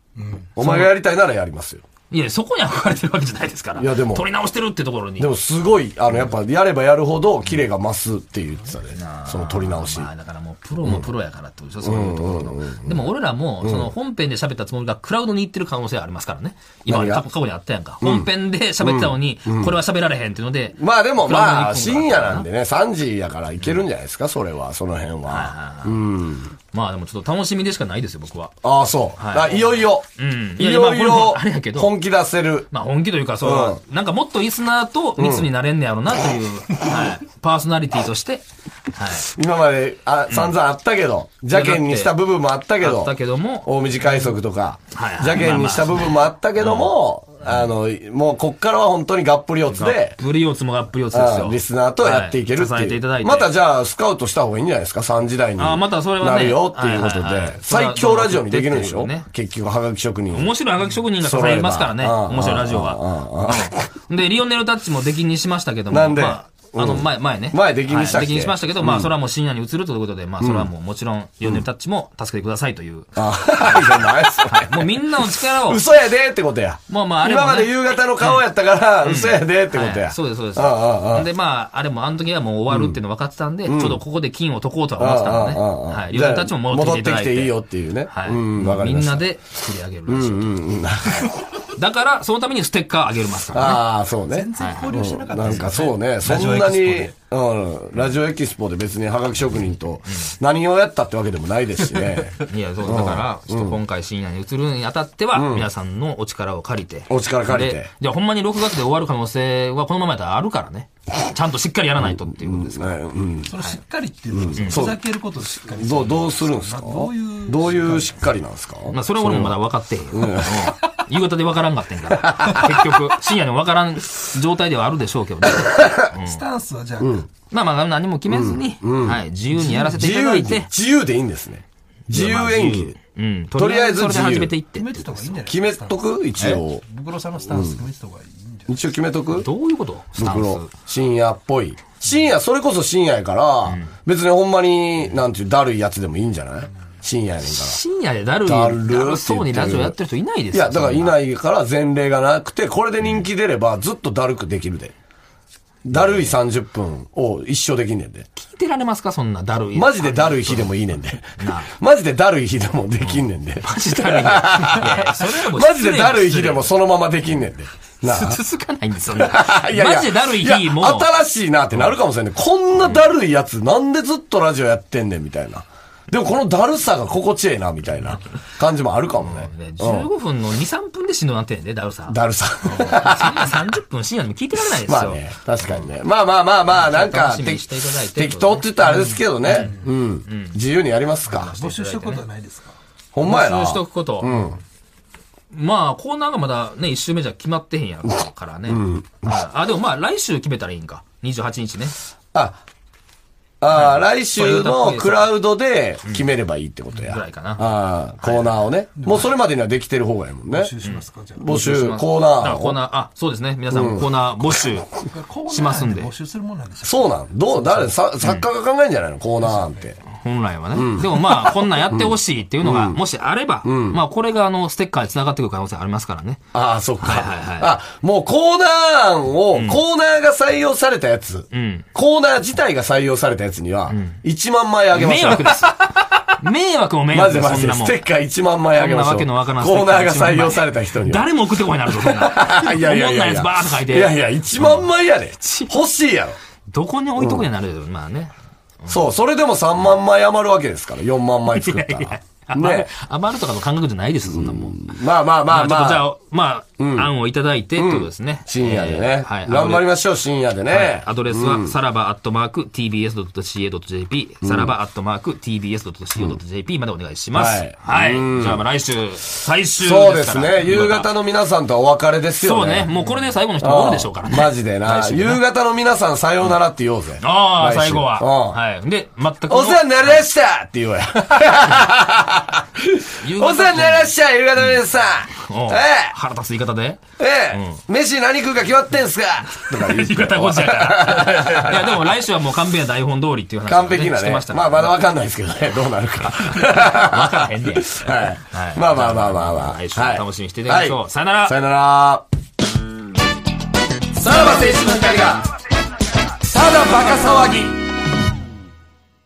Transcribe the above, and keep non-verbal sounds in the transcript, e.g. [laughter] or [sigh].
お前がやりたいならやりますよ。いや、そこに憧れてるわけじゃないですから。いやでも取り直してるってところに。でも、すごい、あの、やっぱ、やればやるほど、キレが増すって言ってたね。その取り直し。まあ、だからもうプロもプロやからってことでしょ、そういうところの。でも俺らも、その本編で喋ったつもりがクラウドに行ってる可能性ありますからね。今、何が過去過去にあったやんか。本編で喋ってたのに、これは喋られへんっていうので。まあでもクラウドに行くまあ、深夜なんで。でね、3時やからいけるんじゃないですか、それは、その辺は。まあでもちょっと楽しみでしかないですよ、僕は。ああ、そう。はあいいよいよん。いいやよいまあこれよもあれやけ、ど本気出せる。まあ本気というか、そう、なんかもっとリスナーと密になれんねやろなという、はい。パーソナリティとして、はい。今まで、あ、散々あったけど、邪険にした部分もあったけあど、ったけども、大道快速とか、はいはい邪険にした部分もあったけども、あの、もうこっからは本当にがっぷり四つで、ブリオツもがっぷりオツですうよ。んリスナーとやっていけるっては支えてい。いうただいて。またじゃあ、スカウトした方がいいんじゃないですか ?3 時代に。あーまたそれはねなるよっていうことはいはいはいで、最強ラジオにできるんでしそょれはまあ結局、はがき職人。面白いハガキ職人が支えますからね。揃えばうん面白いラジオは。うんで、リオネルタッチも出禁にしましたけども。なんでまあ、あの、前、前ね。前出禁にしたっはけい出禁にしましたけど、まあ、それはもう深夜に移るということで、まあ、それはもうもちろん、リオネルタッチも助けてくださいという。あ、じゃないっすねもうみんなの力を。 [laughs] 嘘やでってことや。まあまああれもね今まで夕方の顔やったから、嘘やでってことはや。いそうです、そうです。ああああで、まあ、あれも、あの時はもう終わるっていうの分かってたんで、ちょっとここで金を解こうとは思ってたんでね。ああああああはい。リオネルタッチも戻ってきていただい戻ってきてて。いいよっていうね。はい。うん、わかりみまんしなた。で作り上げるらしい。だから、そのためにステッカーあげますから。ああ、そうね。全然交流してなかったなんかそうね、そラジオんエキスなポにで、うん、ラジオエキスポで別にハガキ職人と何をやったってわけでもないですし [laughs] ね。いや、そう、だから、ちょっと今回深夜に移るにあたっては、皆さんのお力を借りて。お力借りてでじゃあほんまに6月で終わる可能性はこのままやったらあるからね。ちゃんとしっかりやらないとっていうことです。はいうんそれしっかりっていうのはふざけることをしっかりどう、どうするんですかどういうどういうしっかりなんですかまあ、それは俺もまだ分かってへんよ。うん夕方で分からんかってんから。 [laughs] 結局、深夜にも分からん状態ではあるでしょうけどね。スタンスはじゃあまあまあ、何も決めずに、はい、自由にやらせてい自ただ由いに、て、自由でいいんですね。自由演技。うん、とりあえずそれで自由始めていって決。めてた方がいいんじゃない決めとく一応。ブクロさんのスタンス決めてた方がいいんじゃない一応決めとくどういうことスタン袋ス。深夜っぽい。深夜、それこそ深夜やから、別にほんまに、なんていう、だるいやつでもいいんじゃない深夜やねんから。深夜でだるい、だるーって言ってるだるそうにラジオやってる人いないですいよ。や、だからいないから前例がなくて、これで人気出ればずっとだるくできるで。だるい30分を一生できんねんで。聞いてられますかそんなだるい。マジでだるい日でもいいねんでな。マジでだるい日でもできんねんで。マジだるい。いやいやそれはもうマジでだるい日で失もそのままできんねんで。なあ。礼。続かないんですよ、そんな [laughs] いやいやマジでだるいい日やも。新しいなってなるかもしれない。こんなだるいやつ、なんでずっとラジオやってんねんみたいな。でもこのだるさが心地ええなみたいな感じもあるかもね。ねうん15分の2、3分でしんどなってんね、だるさ。だるさ。そんな30分深夜でも聞いてられないです [laughs] まあよ。ね、確かにね。まあまあまあまあ、なんか楽しみにしていただいて、適当って言ったらあれですけどね。うん。自由にやりますか。募集したことはないですかほんまや募集なし。とくこと。まあ、コーナーがまだね、一週目じゃ決まってへんやろからね。はいあ、でもまあ、来週決めたらいいんか。28日ね。あ、あー来週そうのいうクラウドで決めればいいってことや。ぐらいかなあーコーナーをね。もうそれまでにはできてる方がいいもんね募。集しますか、じゃあ。募集しま、すコーナだかーらコーを。ナー、あ、そうですね。皆さんもコーナー募集。しますんでコーナーなんて募集するもんなんですよ。そうなんどう誰さ作家が考えんじゃないのコーナーなんて。本来はね。でもまあ、こんなんやってほしいっていうのが、もしあれば、まあ、これがあの、ステッカーに繋がってくる可能性ありますからね。ああ、そっか。はいはいはいあ、もうコーナー案を、コーナーが採用されたやつ、んコーナー自体が採用されたやつには、1万枚あげま迷しょう。惑です。迷惑も迷ま惑ずです、まそんず、なもスん。テッカー1万枚あげましょう。そんなわけのわからんステコーッカナーーが1万枚採用された人には。誰も送ってこいなるぞ、そんな。いやいやこいんなややいや。つバーッと書いて。いやいや、1万枚やで。欲しいやろ。どこに置いとくになるよ、まあね。そう、それでも3万枚余るわけですから、4万枚作ったいやら。余るね。余るとかの感覚じゃないです、そんなもん。まあまあままああ、ちょっとじゃまあ。あ、まあ、案をいただいて、ということですね。深夜でえねー。はい。頑張りまましょう、深夜でね。アドレスは、さらばアットマーク tbs.ca.jp、さらばアットマーク tbs.co.jp までお願いします。ははいい。うんじゃあ、まあ来週、最終ですからそうですね。夕方の皆さんとはお別れですよそうね。ね。もうこれで最後の人もおるでしょうからね。ああマジでな。来週ね夕方の皆さんさようならって言おうぜ。ああ、来週最後は。うんはい。で、全くの。お世話になりましたって言おうや。 [laughs] 夕方お世話になりました、夕方の皆さん。うんえ腹立つ言い方で。え、ええ、飯何食うか決まってんすかとか言う [laughs] 言い方5時や [laughs] から。いや、でも来週はもう完璧な台本通りっていう話を完璧なしてねまし。たまあまだわ分かんないですけど [laughs] ね、どうなるか。わからへんねん。 [laughs] はいはいまあまあまあまあまあ。来週も楽しみにしていただきましょうはさよならさよなら。さらば青春の光が、ただバカ騒ぎ。